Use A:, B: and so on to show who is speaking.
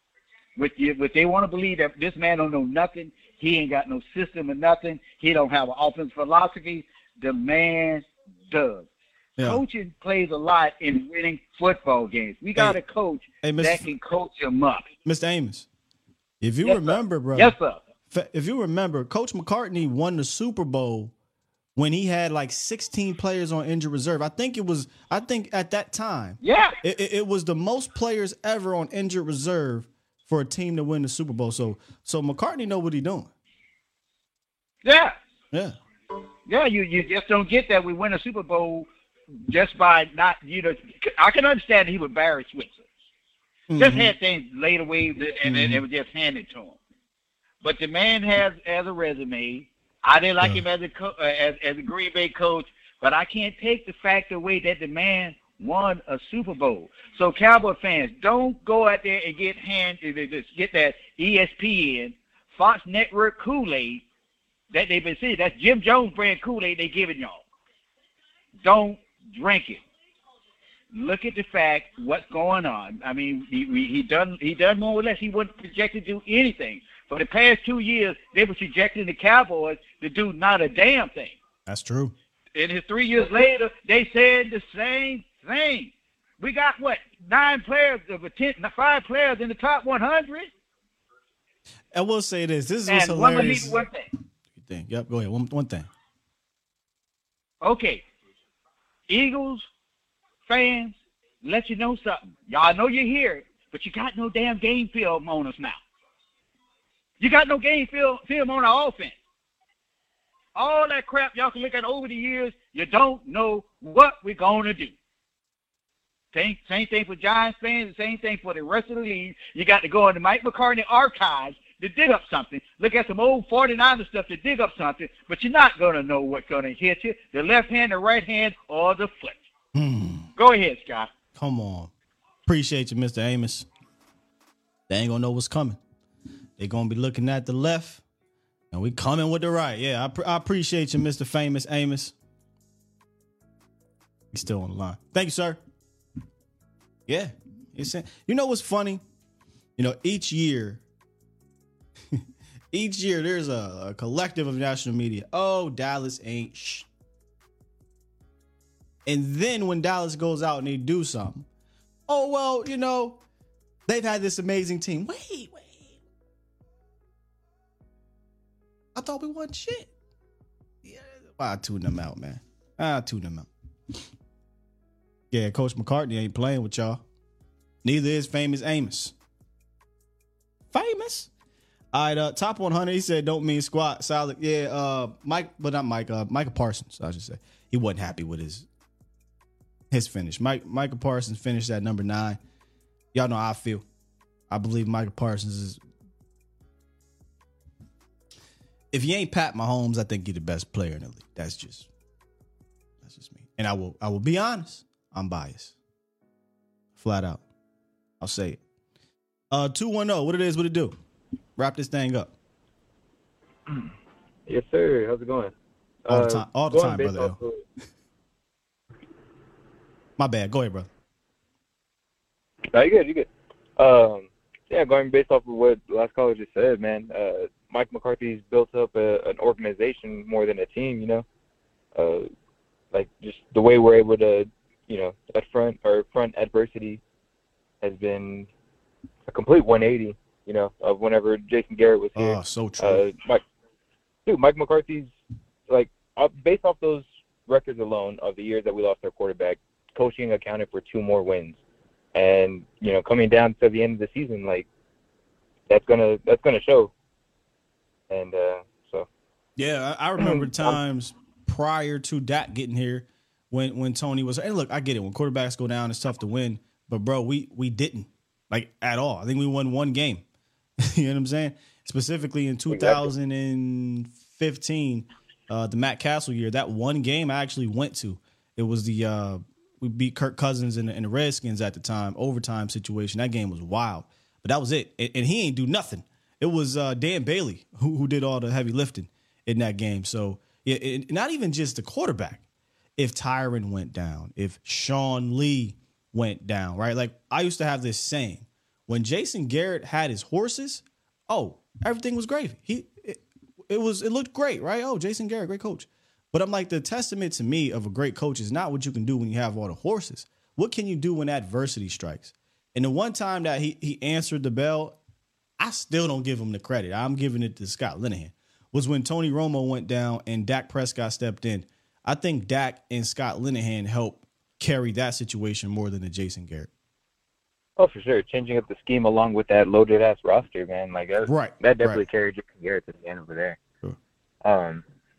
A: with you, they want to believe that this man don't know nothing, he ain't got no system or nothing, he don't have an offense philosophy. The man does.
B: Yeah.
A: Coaching plays a lot in winning football games. We got
B: Hey.
A: a coach
B: Hey,
A: that can coach them up.
B: Mr. Amos, if you
A: Yes, sir.
B: remember, bro.
A: Yes, sir.
B: If you remember, Coach McCarthy won the Super Bowl when he had like 16 players on injured reserve. I think it was. I think at that time,
A: Yeah.
B: it, it, it was the most players ever on injured reserve for a team to win the Super Bowl. So, so McCarthy know what he doing.
A: Yeah.
B: Yeah.
A: Yeah, you, you just don't get that we win a Super Bowl just by not, you know, I can understand he would Barry Switzer. Just
B: Mhm.
A: had things laid away and then it was just handed to him. But the man has as a resume. I didn't like
B: Yeah.
A: him as a co- uh, as as a Green Bay coach, but I can't take the fact away that the man won a Super Bowl. So Cowboy fans, don't go out there and get hand uh, just get that ESPN, Fox Network Kool Aid that they've been seeing. That's Jim Jones brand Kool Aid they giving y'all. Don't drink it. Look at the fact what's going on. I mean, he he he done he done more or less. He wasn't projected to do anything. For the past two years, they were projecting the Cowboys to do not a damn thing.
B: That's true.
A: And his three years later, they said the same thing. We got what nine players of a ten, five players in the top 100.
B: I will say this. This is what's
A: And one,
B: hilarious.
A: one thing.
B: thing. Yep. Go ahead. One one thing.
A: Okay. Eagles fans, let you know something. Y'all know you're here, but you got no damn game film on us now. You got no game film, film on our offense. All that crap y'all can look at over the years, you don't know what we're going to do. Same, same thing for Giants fans, the same thing for the rest of the league. You got to go into Mike McCarthy archives to dig up something. Look at some old 49er stuff to dig up something, but you're not going to know what's going to hit you the left hand, the right hand, or the foot.
B: Hmm.
A: Go ahead, Scott.
B: Come on. Appreciate you, Mr. Amos. They ain't gonna know what's coming. They're gonna be looking at the left, and we coming with the right. Yeah, I, pr- I appreciate you, Mr. Famous Amos. He's still on the line. Thank you, sir. Yeah, it's you know what's funny? You know, each year, each year there's a, a collective of national media. Oh, Dallas ain't. And then when Dallas goes out and they do something, oh well, you know, they've had this amazing team. Wait, wait. I thought we won shit. Yeah, I tune them out, man. I tune them out. Yeah, Coach McCarthy ain't playing with y'all. Neither is famous Amos. Famous. All right, uh, top 100. He said, "Don't mean squat." Solid. Yeah, uh, Mike, but not Mike. Uh, Micah Parsons. I should say he wasn't happy with his his finish. Mike Micah Parsons finished at number nine. Y'all know how I feel. I believe Micah Parsons is. If you ain't Pat Mahomes, I think you're the best player in the league. That's just that's just me. And I will I will be honest. I'm biased. Flat out. I'll say it. Uh 210, what it is, what it do? Wrap this thing up.
C: Yes, sir. How's it going?
B: All the
C: Uh,
B: time, all the time, brother. My bad. Go ahead, brother.
C: No, you good, you good. Um, yeah, going based off of what the last caller just said, man. Uh, Mike McCarthy's built up a, an organization more than a team. You know, uh, like just the way we're able to, you know, at front or front adversity has been a complete 180. You know, of whenever Jason Garrett was here.
B: Oh, so true.
C: Uh, Mike, dude, Mike McCarthy's like uh, based off those records alone of the years that we lost our quarterback, coaching accounted for two more wins, and you know coming down to the end of the season, like that's gonna that's gonna show. And uh, so
B: Yeah, I, I remember times prior to Dak getting here when when Tony was. And look, I get it. When quarterbacks go down, it's tough to win. But bro, we we didn't like at all. I think we won one game. you know what I'm saying? Specifically in 2015, uh, the Matt Cassel year. That one game I actually went to. It was the uh, we beat Kirk Cousins and the, the Redskins at the time overtime situation. That game was wild, but that was it. And, and he ain't do nothing. It was uh, Dan Bailey who who did all the heavy lifting in that game. So yeah, it, not even just the quarterback. If Tyron went down, if Sean Lee went down, right? Like I used to have this saying: when Jason Garrett had his horses, oh, everything was great. He it, it was it looked great, right? Oh, Jason Garrett, great coach. But I'm like the testament to me of a great coach is not what you can do when you have all the horses. What can you do when adversity strikes? And the one time that he he answered the bell, I still don't give him the credit. I'm giving it to Scott Linehan. Was when Tony Romo went down and Dak Prescott stepped in. I think Dak and Scott Linehan helped carry that situation more than the Jason Garrett.
C: Oh for sure, changing up the scheme along with that loaded ass roster, man. Like that,
B: Right,
C: that definitely
B: right.
C: carried Jason Garrett to the end over there.
B: Sure.
C: Um,